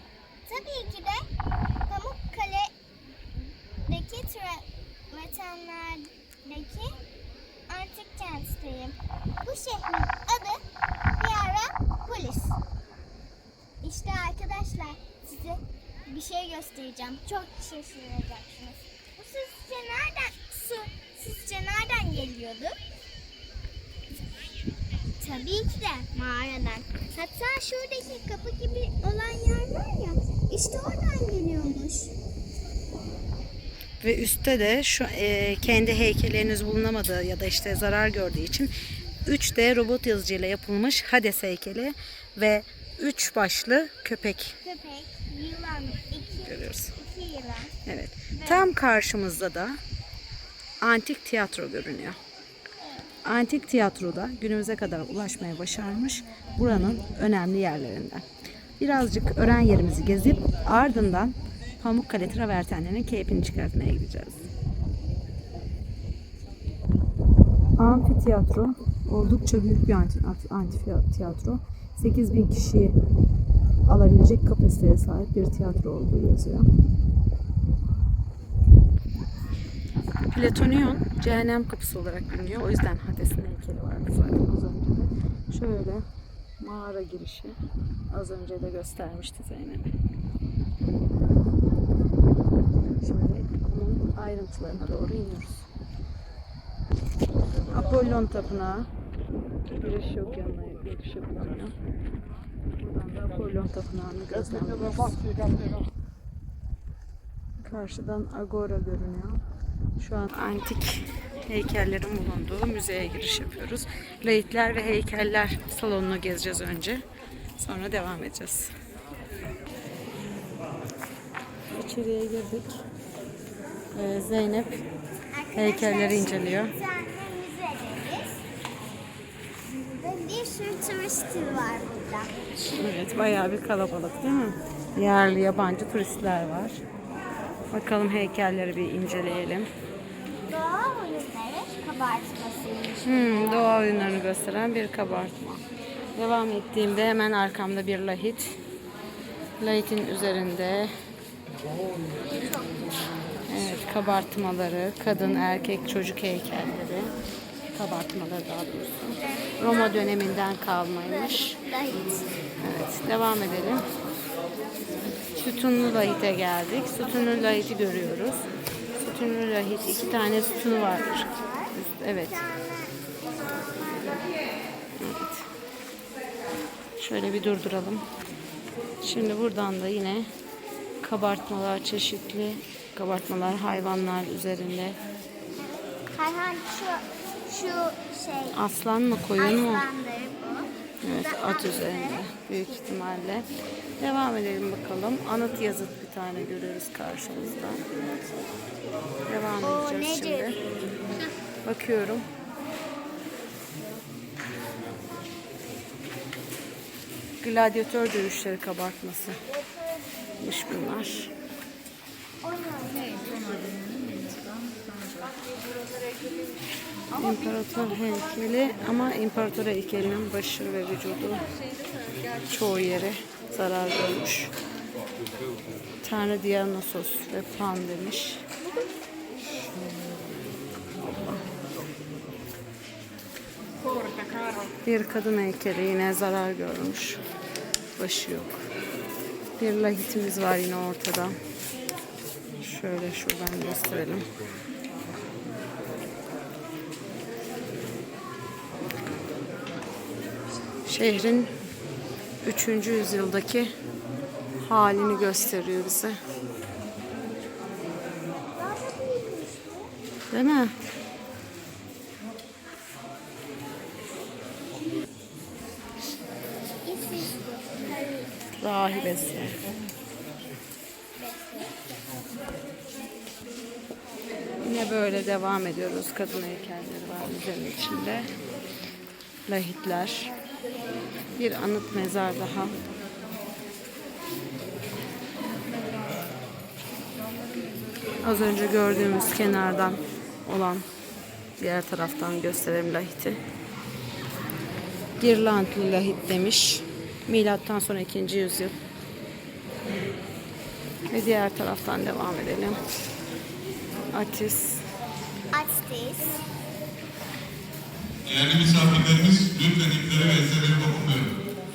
Tabii ki de Pamukkale'deki travertenlerdeki antik kentteyim. Bu şehrin adı Hierapolis. İşte arkadaşlar size bir şey göstereceğim. Çok şaşıracaksınız. Bu sizce nereden su sizce nereden geliyordu? Tabii ki de mağaradan. Hatta şuradaki kapı gibi olan yer var ya, işte oradan geliyormuş. Ve üstte de şu e, kendi heykelleriniz bulunamadığı ya da işte zarar gördüğü için 3D robot yazıcıyla yapılmış Hades heykeli ve 3 başlı köpek Köpek, yılan, iki, görüyoruz. iki yılan. Evet. Tam karşımızda da antik tiyatro görünüyor. Antik tiyatroda günümüze kadar ulaşmaya başarmış buranın önemli yerlerinden. Birazcık öğren yerimizi gezip ardından Pamukkale travertenlerinin keyfini çıkartmaya gideceğiz. Amfiteyatro oldukça büyük bir amfiteyatro. 8000 kişiyi alabilecek kapasiteye sahip bir tiyatro olduğu yazıyor. Platonion cehennem kapısı olarak biliniyor. O yüzden Hades'in heykeli vardı zaten az önce de. Şöyle mağara girişi. Az önce de göstermişti Zeynep. Şimdi bunun ayrıntılarına doğru iniyoruz. Apollon Tapınağı. Giriş yok yanına giriş yapılmıyor. Buradan da Apollon Tapınağı'nı gözlemliyoruz. Karşıdan Agora görünüyor. Şu an antik heykellerin bulunduğu müzeye giriş yapıyoruz. Lahitler ve heykeller salonunu gezeceğiz önce. Sonra devam edeceğiz. İçeriye girdik. Ee, Zeynep heykelleri inceliyor. Bir sürü turist var burada. Evet bayağı bir kalabalık değil mi? Yerli yabancı turistler var. Bakalım heykelleri bir inceleyelim. Doğa oyunları kabartmasıymış. Hmm, doğa oyunlarını gösteren bir kabartma. Devam ettiğimde hemen arkamda bir lahit. Lahitin üzerinde evet, kabartmaları, kadın, erkek, çocuk heykelleri. Kabartmaları daha doğrusu. Roma döneminden kalmaymış. Evet, devam edelim. Sütunlu lahite geldik. Sütunlu lahiti görüyoruz. Sütunlu lahit iki tane sütunu vardır. Evet. Evet. Şöyle bir durduralım. Şimdi buradan da yine kabartmalar çeşitli kabartmalar hayvanlar üzerinde. Hayhan şu, şu şey Aslan mı koyun mu? Evet at üzerinde büyük ihtimalle. Devam edelim bakalım. Anıt yazıt bir tane görüyoruz karşımızda. Devam edeceğiz şimdi. Bakıyorum. Gladyatör dövüşleri kabartması. Mış bunlar. İmparator heykeli ama imparator heykelinin başı ve vücudu çoğu yeri zarar görmüş. Tanrı Dionysos ve Pan demiş. Bir kadın heykeli yine zarar görmüş. Başı yok. Bir lahitimiz var yine ortada. Şöyle şuradan gösterelim. Şehrin 3. yüzyıldaki halini gösteriyor bize. Değil mi? Rahibesi. Yine böyle devam ediyoruz. Kadın heykelleri var müzenin içinde. Lahitler. Bir anıt mezar daha. Az önce gördüğümüz kenardan olan diğer taraftan gösterelim lahiti. Girlandlı lahit demiş. Milattan sonra 2. yüzyıl. Ve diğer taraftan devam edelim. Atis. Açtayız. Değerli misafirlerimiz lütfen ipleri ve eserleri dokunmayın.